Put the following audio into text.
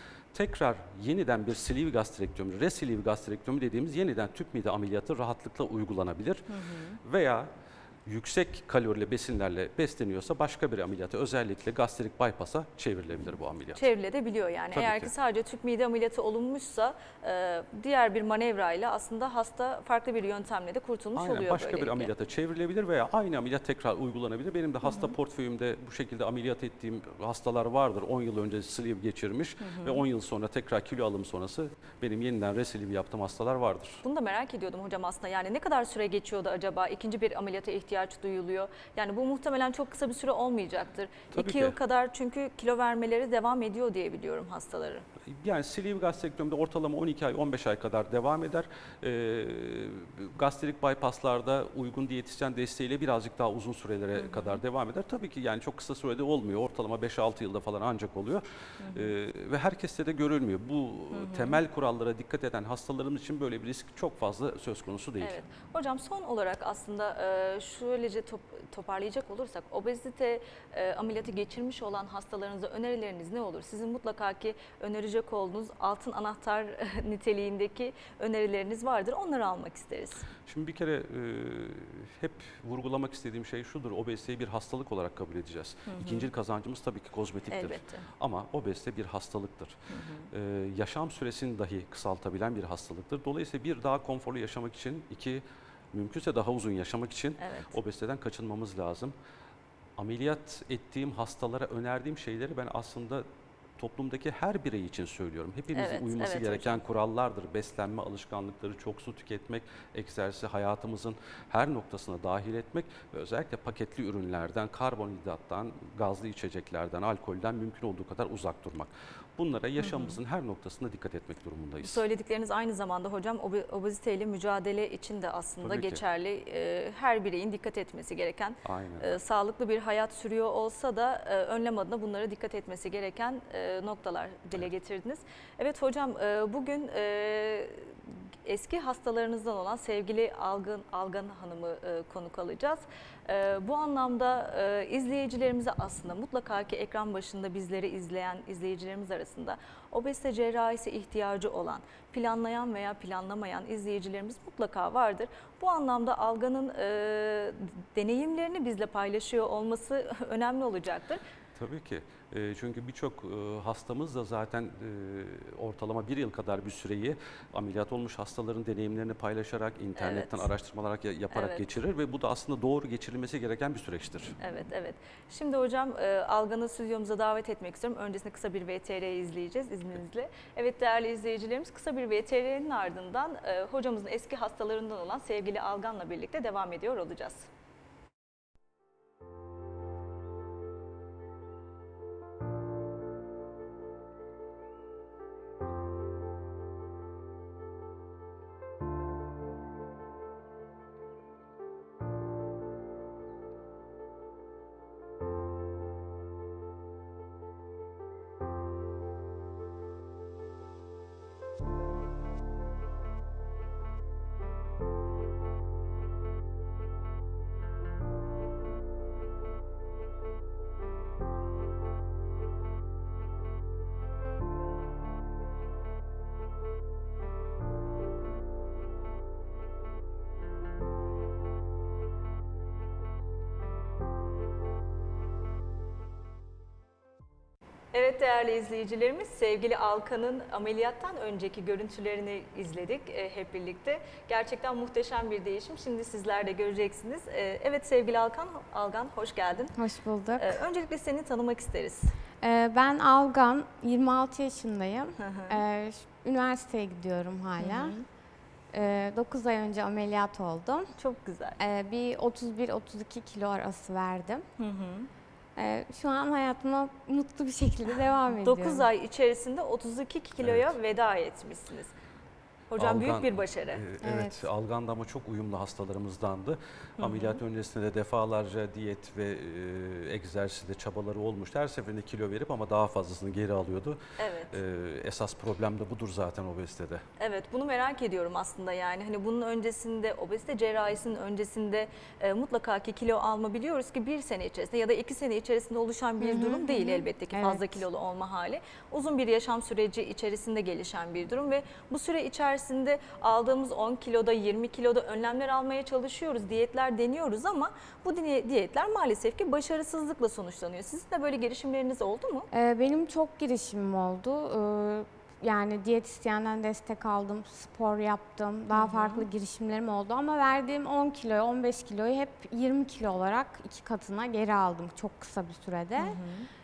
tekrar yeniden bir sleeve gastrektomi, resleeve gastrektomi dediğimiz yeniden tüp mide ameliyatı rahatlıkla uygulanabilir. Veya yüksek kalorili besinlerle besleniyorsa başka bir ameliyata özellikle gastrik bypass'a çevrilebilir bu ameliyat. Çevrilebiliyor yani. Tabii Eğer ki. ki sadece tüp mide ameliyatı olunmuşsa e, diğer bir manevrayla aslında hasta farklı bir yöntemle de kurtulmuş Aynen oluyor başka bir ameliyata çevrilebilir veya aynı ameliyat tekrar uygulanabilir. Benim de hasta portföyümde bu şekilde ameliyat ettiğim hastalar vardır. 10 yıl önce sleeve geçirmiş ve 10 yıl sonra tekrar kilo alım sonrası benim yeniden resleeve yaptığım hastalar vardır. Bunu da merak ediyordum hocam aslında. Yani ne kadar süre geçiyordu acaba? İkinci bir ameliyata ihtiyaç duyuluyor. Yani bu muhtemelen çok kısa bir süre olmayacaktır. Tabii İki ki. yıl kadar çünkü kilo vermeleri devam ediyor diye biliyorum hastaları. Yani sleeve gastrektomide ortalama 12 ay 15 ay kadar devam eder. Ee, gastrik bypasslarda uygun diyetisyen desteğiyle birazcık daha uzun sürelere kadar devam eder. Tabii ki yani çok kısa sürede olmuyor. Ortalama 5-6 yılda falan ancak oluyor. Ee, ve herkeste de görülmüyor. Bu temel kurallara dikkat eden hastalarımız için böyle bir risk çok fazla söz konusu değil. Evet. Hocam son olarak aslında e, şöylece top- toparlayacak olursak obezite e, ameliyatı geçirmiş olan hastalarınıza önerileriniz ne olur? Sizin mutlaka ki önerecek olduğunuz altın anahtar niteliğindeki önerileriniz vardır. Onları almak isteriz. Şimdi bir kere e, hep vurgulamak istediğim şey şudur. Obeziteyi bir hastalık olarak kabul edeceğiz. İkincil kazancımız tabii ki kozmetiktir. Elbette. Ama obezite bir hastalıktır. Ee, yaşam süresini dahi kısaltabilen bir hastalıktır. Dolayısıyla bir daha konforlu yaşamak için, iki mümkünse daha uzun yaşamak için Evet. obeziteden kaçınmamız lazım. Ameliyat ettiğim hastalara önerdiğim şeyleri ben aslında toplumdaki her birey için söylüyorum. Hepimizin Evet, uyması evet gereken hocam. kurallardır. Beslenme alışkanlıkları, çok su tüketmek, egzersizi hayatımızın her noktasına dahil etmek ve özellikle paketli ürünlerden, karbonhidrattan, gazlı içeceklerden, alkolden mümkün olduğu kadar uzak durmak. Bunlara yaşamımızın her noktasında dikkat etmek Bu durumundayız. söyledikleriniz aynı zamanda hocam obe- obeziteyle mücadele için de aslında Tabii ki. geçerli. E, her bireyin dikkat etmesi gereken Aynen. e, sağlıklı bir hayat sürüyor olsa da e, önlem adına bunlara dikkat etmesi gereken e, noktalar dile getirdiniz. Evet hocam bugün eski hastalarınızdan olan sevgili Algın Algan Hanım'ı e, konuk alacağız. E, bu anlamda e, izleyicilerimize aslında mutlaka ki ekran başında bizleri izleyen izleyicilerimiz arasında obezite cerrahisi ihtiyacı olan, planlayan veya planlamayan izleyicilerimiz mutlaka vardır. Bu anlamda Algan'ın e, deneyimlerini bizle paylaşıyor olması önemli olacaktır. Tabii ki. E, çünkü birçok e, hastamız da zaten e, ortalama bir yıl kadar bir süreyi ameliyat olmuş hastaların deneyimlerini paylaşarak, internetten Evet. araştırmalar ya- yaparak Evet. geçirir ve bu da aslında doğru geçirilmesi gereken bir süreçtir. Evet, evet. Şimdi hocam e, Algan'ı stüdyomuza davet etmek istiyorum. Öncesinde kısa bir VTR izleyeceğiz izninizle. Evet değerli izleyicilerimiz kısa bir VTR'nin ardından e, hocamızın eski hastalarından olan sevgili Algan'la birlikte devam ediyor olacağız. Evet değerli izleyicilerimiz, sevgili Alkan'ın ameliyattan önceki görüntülerini izledik e, hep birlikte. Gerçekten muhteşem bir değişim. Şimdi sizler de göreceksiniz. E, evet sevgili Alkan, Algan hoş geldin. Hoş bulduk. E, öncelikle seni tanımak isteriz. Ee, ben Algan, 26 yaşındayım. Hı hı. Ş- üniversiteye gidiyorum hala. Hı hı. Ee, 9 ay önce ameliyat oldum. Çok güzel. Ee, bir 31-32 kilo arası verdim. Hı hı. Ee, şu an hayatıma mutlu bir şekilde devam ediyorum. 9 ay içerisinde 32 kiloya veda etmişsiniz. Hocam büyük Algan- bir başarı. Ee, Evet, Evet. Algan da ama çok uyumlu hastalarımızdandı. hı. Ameliyat öncesinde de defalarca diyet ve e, egzersizde çabaları olmuştu. Her seferinde kilo verip ama daha fazlasını geri alıyordu. Evet. Ee, esas problem de budur zaten obezitede. Evet bunu merak ediyorum aslında yani hani bunun öncesinde obezite cerrahisinin öncesinde e, mutlaka ki kilo alma biliyoruz ki bir sene içerisinde ya da iki sene içerisinde oluşan bir Hı hı, durum değil hı hı. elbette ki fazla Evet. kilolu olma hali. Uzun bir yaşam süreci içerisinde gelişen bir durum ve bu süre içerisinde aldığımız 10 kiloda 20 kiloda önlemler almaya çalışıyoruz diyetler deniyoruz ama bu diyetler maalesef ki başarısızlıkla sonuçlanıyor. Sizin de böyle girişimleriniz oldu mu? Ee, benim çok girişimim oldu. Ee, yani diyetisyenden destek aldım, spor yaptım, daha farklı girişimlerim oldu ama verdiğim 10 kiloyu, 15 kiloyu hep 20 kilo olarak iki katına geri aldım çok kısa bir sürede.